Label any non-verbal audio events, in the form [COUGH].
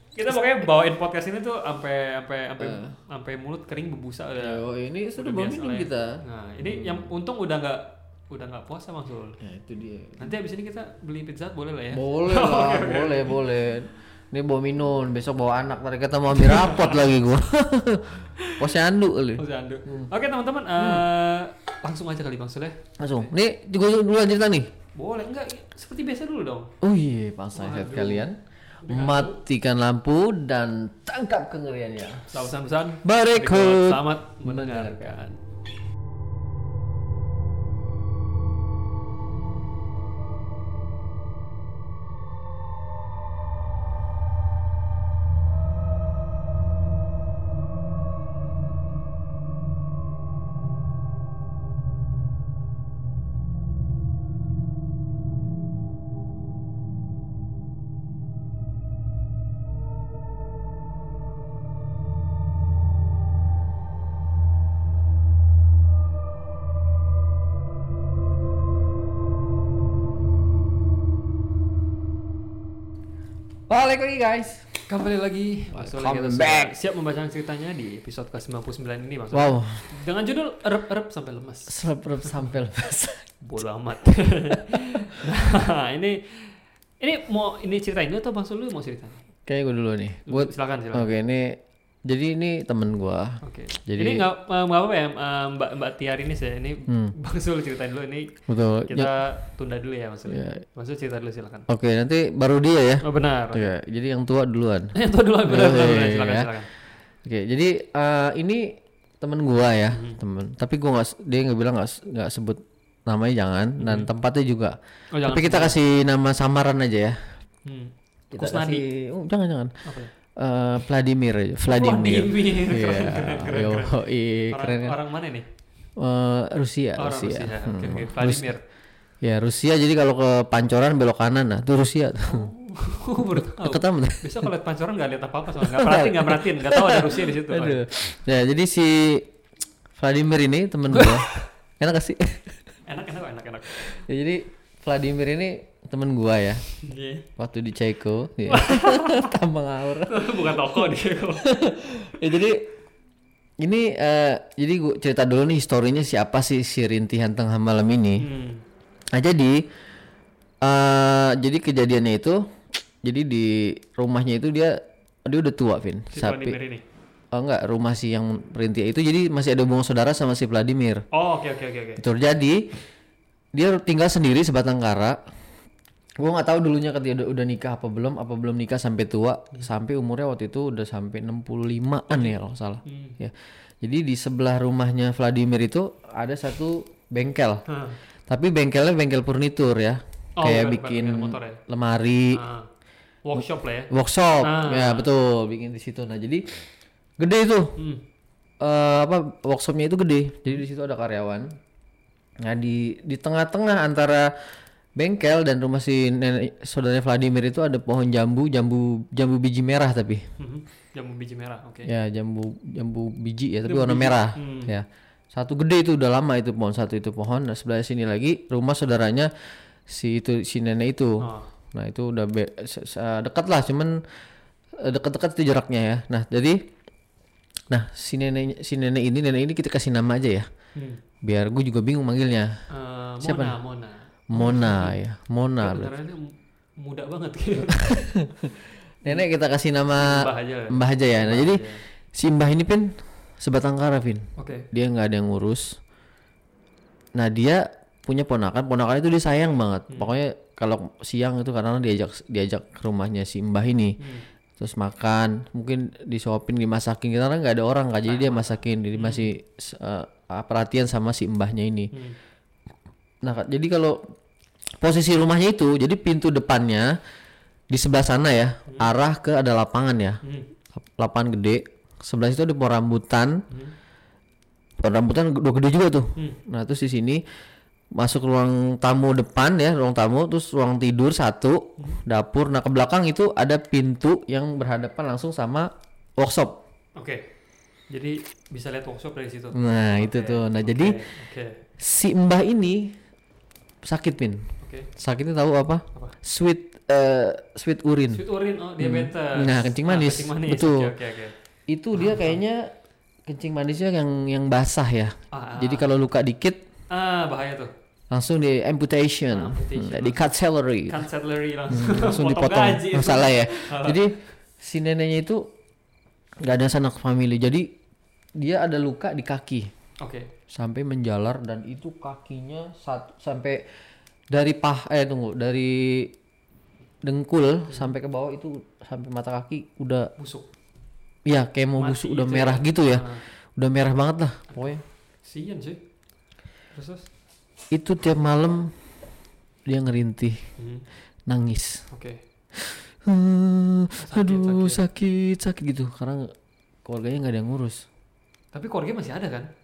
Kita pokoknya bawain podcast ini tuh sampai sampai sampai Eh. sampai mulut kering berbusa udah. Ya, oh, ini sudah udah bawa biasa minum lah ya. kita. Hmm. Nah, ini yang untung udah nggak udah nggak puasa maksud. Ya itu dia. Nanti abis ini kita beli pizza boleh lah ya. [LAUGHS] Boleh lah, boleh, boleh. Ini bawa minum, besok bawa anak, ntar kita mau ambil rapot lagi gua. [LAUGHS] Posyandu kali. Mas Andu. Hmm. Oke teman-teman, eh langsung aja kali Bang Sul ya. Langsung. Nih, gua duluan cerita nih. Boleh enggak? Seperti biasa dulu dong. Oh iya, pasang headset kalian. Matikan lampu dan tangkap kengeriannya. Selamat pesan-pesan. Berikut. Selamat mendengarkan. Balik lagi guys. Kembali lagi. Mas Sul, Welcome kita sudah back. Siap membaca ceritanya di episode ke-99 ini Mas. Sul. Wow, Dengan judul Erep-erep sampai lemes. serap-serap sampai lepas. Bola amat. nah, ini ini mau ini ceritain dulu atau Bang Sul dulu mau ceritain? [LAUGHS] Kayaknya gue dulu nih. Buat Oh. silakan silakan. Oke, ini jadi ini temen gua. Oke. Jadi- ini nggak eh, nggak apa-apa ya eh, Mbak Mbak Tiar ini sih. Ini Hmm. [LAUGHS] Bang Sul ceritain dulu ini Betul. kita tunda dulu ya Mas Sul. Iya. Mas Sul cerita dulu silakan. Oke, nanti baru dia ya. Oh [LAUGHS] benar. Oke, jadi yang tua duluan. Eh, Itu dulu benar benar, benar. Iya, iya, silakan iya. silakan. Oke, jadi eh, ini temen gua ya, Hmm. temen. Tapi gua nggak s- dia nggak bilang nggak s- nggak sebut namanya jangan dan tempatnya juga. Hmm. Oh jangan. Tapi kita kasih nama samaran aja ya. Hmm. Kita Kusnadi. kasih, oh, jangan jangan. Apa ya? Eh, Vladimir, aja, Vladimir. Iya, Vladimir. Keren, keren, keren, yo, keren. i- Orang, keren kan? orang mana nih? Eh, Rusia, Orang Rusia. Rusia. Hmm. Oke, oke. Vladimir. Ya Rusia jadi kalau ke pancoran belok kanan nah itu Rusia tuh. Oh, [LAUGHS] baru tahu. Deket amat. Bisa kalau lihat pancoran nggak lihat apa-apa soalnya nggak perhatiin nggak perhatiin nggak tahu ada Rusia di situ. Aduh. [LAUGHS] Ya jadi si Vladimir ini temen gue. Enak gak sih? Enak enak-enak. Ya, jadi Vladimir ini temen gua ya Iya. waktu di Ceko ya. tambang aur [LAUGHS] Bukan toko [LAUGHS] dia. ya jadi ini eh, jadi gua cerita dulu nih historinya siapa sih si rintihan tengah malam ini Hmm. nah jadi eh jadi kejadiannya itu jadi di rumahnya itu dia dia udah tua Vin Si sapi Vladimir ini. oh enggak rumah si yang rintihan itu jadi masih ada hubungan saudara sama si Vladimir Oh, oke oke oke oke. Gitu. Jadi dia tinggal sendiri sebatang kara. Gue nggak tahu dulunya ketika udah, udah nikah apa belum, apa belum nikah sampai tua, sampai umurnya waktu itu udah sampai 65-an ya kalau nggak salah. Hmm. Ya. Jadi di sebelah rumahnya Vladimir itu ada satu bengkel. Hah. Tapi bengkelnya bengkel furnitur ya. Oh, Kayak bukan- bukan bikin bengkel motor ya? lemari, Ah. Workshop lah ya. workshop. Ah. Ya, betul, bikin di situ. Nah, jadi gede tuh Hmm. eh apa workshopnya itu gede jadi di situ ada karyawan nah di di tengah-tengah antara bengkel dan rumah si nenek saudaranya Vladimir itu ada pohon jambu jambu jambu biji merah tapi Mhm. Jamu biji merah, oke. ya jambu jambu biji ya tapi warna merah ya satu gede itu udah lama itu pohon satu itu pohon nah sebelah sini lagi rumah saudaranya si itu si nenek itu Ah. Nah itu udah be- se- se- dekat lah, cuman eh, dekat-dekat itu jaraknya ya. Nah jadi, nah si nenek si nenek ini nenek ini kita kasih nama aja ya, Hmm. biar gue juga bingung manggilnya. Eh, Siapa? Mona, Mona. Mona ya, Mona. Kedengarannya mu- muda banget gitu. Nenek kita kasih [LAUGHS] nama Mbah aja lah. Mbah aja ya. Nah Mbah Ah, jadi aja. si Mbah ini pin sebatang kara Vin. Oke. Dia nggak ada yang ngurus. Nah dia punya ponakan, ponakan itu dia sayang banget. Pokoknya kalau siang itu karena diajak diajak ke rumahnya si Mbah ini. Hmm. terus makan mungkin disuapin dimasakin karena nggak ada orang nggak jadi dia masakin jadi masih s- eh, perhatian sama si mbahnya ini Hmm. nah Kak, jadi kalau posisi rumahnya itu jadi pintu depannya di sebelah sana ya arah ke ada lapangan ya Hmm. lap- lapangan gede sebelah situ ada pohon rambutan Hmm. pohon rambutan udah gede juga tuh Hmm. nah terus di sini masuk ruang tamu depan ya ruang tamu terus ruang tidur satu Hmm. dapur nah ke belakang itu ada pintu yang berhadapan langsung sama workshop Oke. Jadi bisa lihat workshop dari situ. nah itu Oke, tuh nah oke, jadi Oke. si mbah ini sakit pin Oke. sakitnya tahu apa, Apa? sweet eh, sweet urin Sweet urine, oh diabetes. Nah, kencing manis. Betul. Oke, oke, oke. itu dia kayaknya kencing manisnya yang yang basah ya Ah, ah. jadi kalau luka dikit Ah, bahaya tuh. langsung di amputation, Ah, Amputation, Hmm, di cut salary Kan salary langsung. Hmm, [LAUGHS] langsung dipotong gaji. Ah, masalah ya jadi si neneknya itu nggak ada sanak famili jadi dia ada luka di kaki Oke. sampai menjalar dan itu kakinya satu sampai dari pah eh tunggu dari dengkul sampai ke bawah itu sampai mata kaki udah Busuk. ya kayak mau Mati busuk udah itu merah gitu ya Ah, udah merah banget lah pokoknya Sian sih. Terus terus. itu tiap malam dia ngerintih Hmm, nangis Oke. "Hmm, Sakit, aduh sakit. sakit gitu karena keluarganya nggak ada yang ngurus Tapi keluarga masih ada kan?